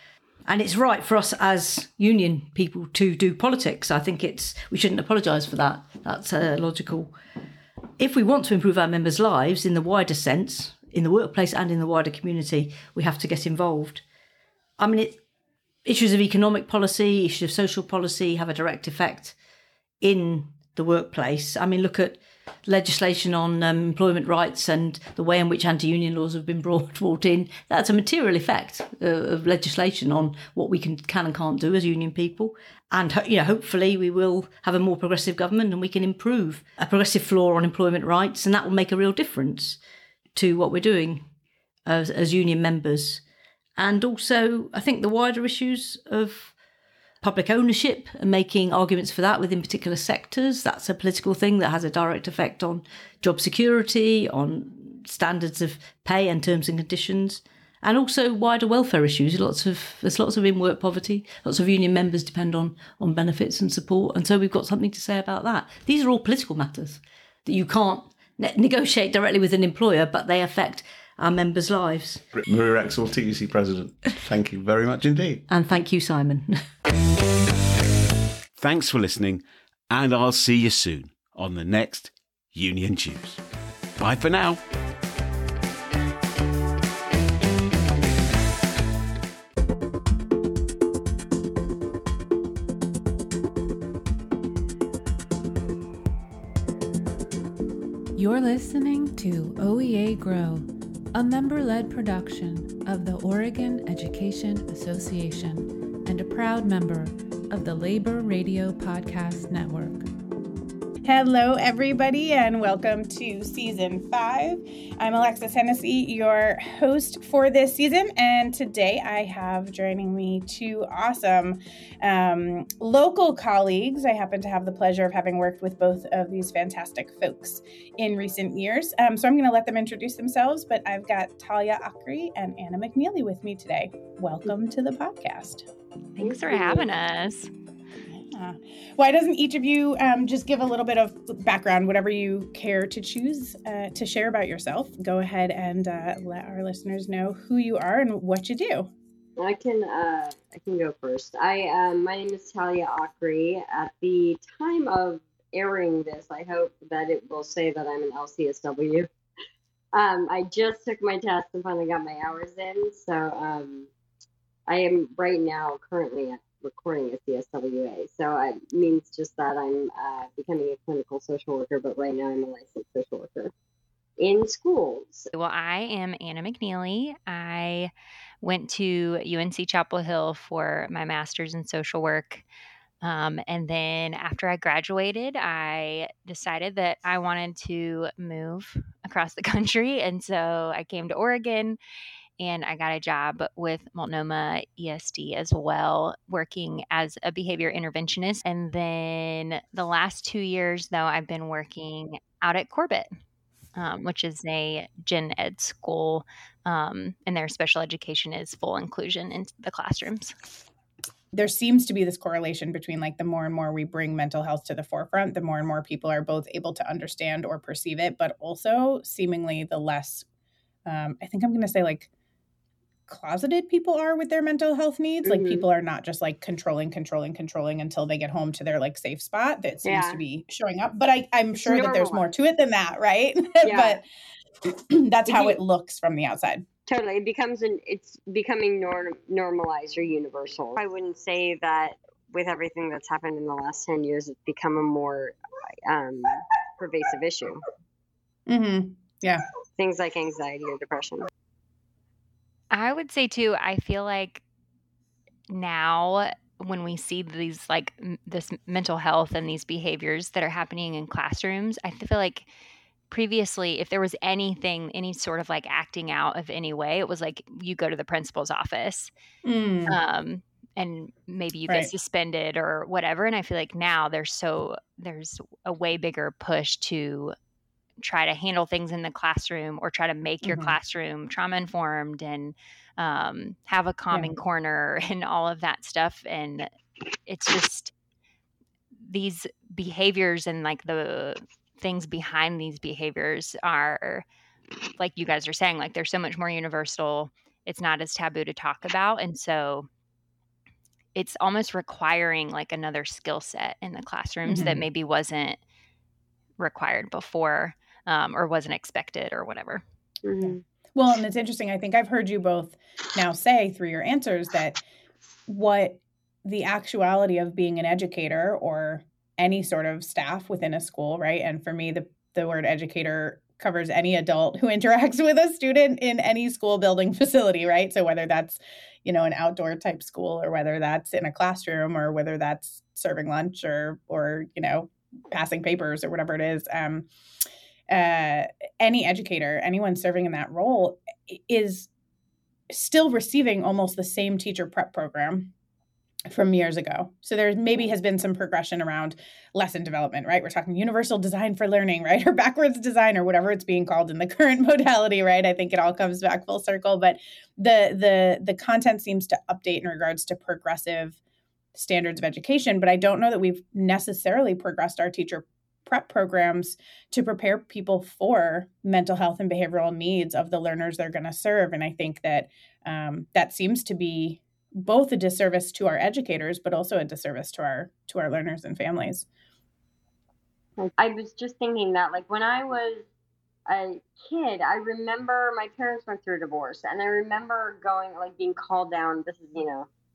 And it's right for us as union people to do politics. I think it's we shouldn't apologise for that. That's uh, logical. If we want to improve our members' lives in the wider sense, in the workplace and in the wider community, we have to get involved. I mean, it, issues of economic policy, issues of social policy have a direct effect in the workplace. I mean, look at legislation on um, employment rights and the way in which anti-union laws have been brought, brought in. That's a material effect uh, of legislation on what we can can and can't do as union people. And you know, hopefully, we will have a more progressive government and we can improve a progressive floor on employment rights, and that will make a real difference to what we're doing as, as union members. And also, I think the wider issues of public ownership and making arguments for that within particular sectors. That's a political thing that has a direct effect on job security, on standards of pay and terms and conditions, and also wider welfare issues. Lots of there's lots of in-work poverty. Lots of union members depend on on benefits and support, and so we've got something to say about that. These are all political matters that you can't ne- negotiate directly with an employer, but they affect our members' lives. Maria Exall, TUC President. Thank you very much indeed. And thank you, Simon. Thanks for listening, and I'll see you soon on the next Union Dues. Bye for now. You're listening to OEA Grow, a member led production of the Oregon Education Association and a proud member of the Labor Radio Podcast Network. Hello, everybody, and welcome to season five. I'm Alexis Hennessy, your host for this season, and today I have joining me two awesome um, local colleagues. I happen to have the pleasure of having worked with both of these fantastic folks in recent years. Um, so I'm going to let them introduce themselves, but I've got Talia Akri and Anna McNeely with me today. Welcome to the podcast. Thanks for having us. Uh, why doesn't each of you um, just give a little bit of background, whatever you care to choose uh, to share about yourself? Go ahead and uh, let our listeners know who you are and what you do. I can uh, I can go first. I um, my name is Talia Akri. At the time of airing this, I hope that it will say that I'm an LCSW. Um, I just took my test and finally got my hours in, so um, I am right now currently at recording a CSWA. So it means just that I'm uh, becoming a clinical social worker, but right now I'm a licensed social worker in schools. Well, I am Anna McNeely. I went to UNC Chapel Hill for my master's in social work. Um, and then after I graduated, I decided that I wanted to move across the country. And so I came to Oregon and I got a job with Multnomah ESD as well, working as a behavior interventionist. And then the last two years, though, I've been working out at Corbett, um, which is a gen ed school, um, and their special education is full inclusion in the classrooms. There seems to be this correlation between like the more and more we bring mental health to the forefront, the more and more people are both able to understand or perceive it, but also seemingly the less, um, I think I'm going to say like closeted people are with their mental health needs. Mm-hmm. Like people are not just like controlling, controlling, controlling until they get home to their like safe spot that seems yeah. to be showing up. But I, I'm sure that there's more to it than that, right? but that's how it looks from the outside. Totally. It becomes an it's becoming norm, normalized or universal. I wouldn't say that with everything that's happened in the last 10 years, it's become a more um, pervasive issue. Mm-hmm. Yeah. Things like anxiety or depression. I would say too, I feel like now when we see these like m- this mental health and these behaviors that are happening in classrooms, I feel like previously if there was anything any sort of like acting out of any way it was like you go to the principal's office mm. um, and maybe you right. get suspended or whatever and i feel like now there's so there's a way bigger push to try to handle things in the classroom or try to make your mm-hmm. classroom trauma informed and um, have a calming yeah. corner and all of that stuff. And it's just these behaviors and like the things behind these behaviors are like you guys are saying like they're so much more universal it's not as taboo to talk about and so it's almost requiring like another skill set in the classrooms mm-hmm. that maybe wasn't required before um, or wasn't expected or whatever. Mm-hmm. Well, and it's interesting. I think I've heard you both now say through your answers that what the actuality of being an educator or any sort of staff within a school, right? And for me, the the word educator covers any adult who interacts with a student in any school building facility, right? So whether that's, you know, an outdoor type school or whether that's in a classroom or whether that's serving lunch or or, you know, passing papers or whatever it is. Um, uh, any educator, anyone serving in that role, is still receiving almost the same teacher prep program from years ago. So there maybe has been some progression around lesson development, right? We're talking universal design for learning, right? Or backwards design or whatever it's being called in the current modality, right? I think it all comes back full circle, but the the the content seems to update in regards to progressive standards of education, but I don't know that we've necessarily progressed our teacher prep programs to prepare people for mental health and behavioral needs of the learners they're going to serve. And I think that um, that seems to be both a disservice to our educators, but also a disservice to our to our learners and families. I was just thinking that, like, when I was a kid, I remember my parents went through a divorce, and I remember going, like, being called down. This is, you know,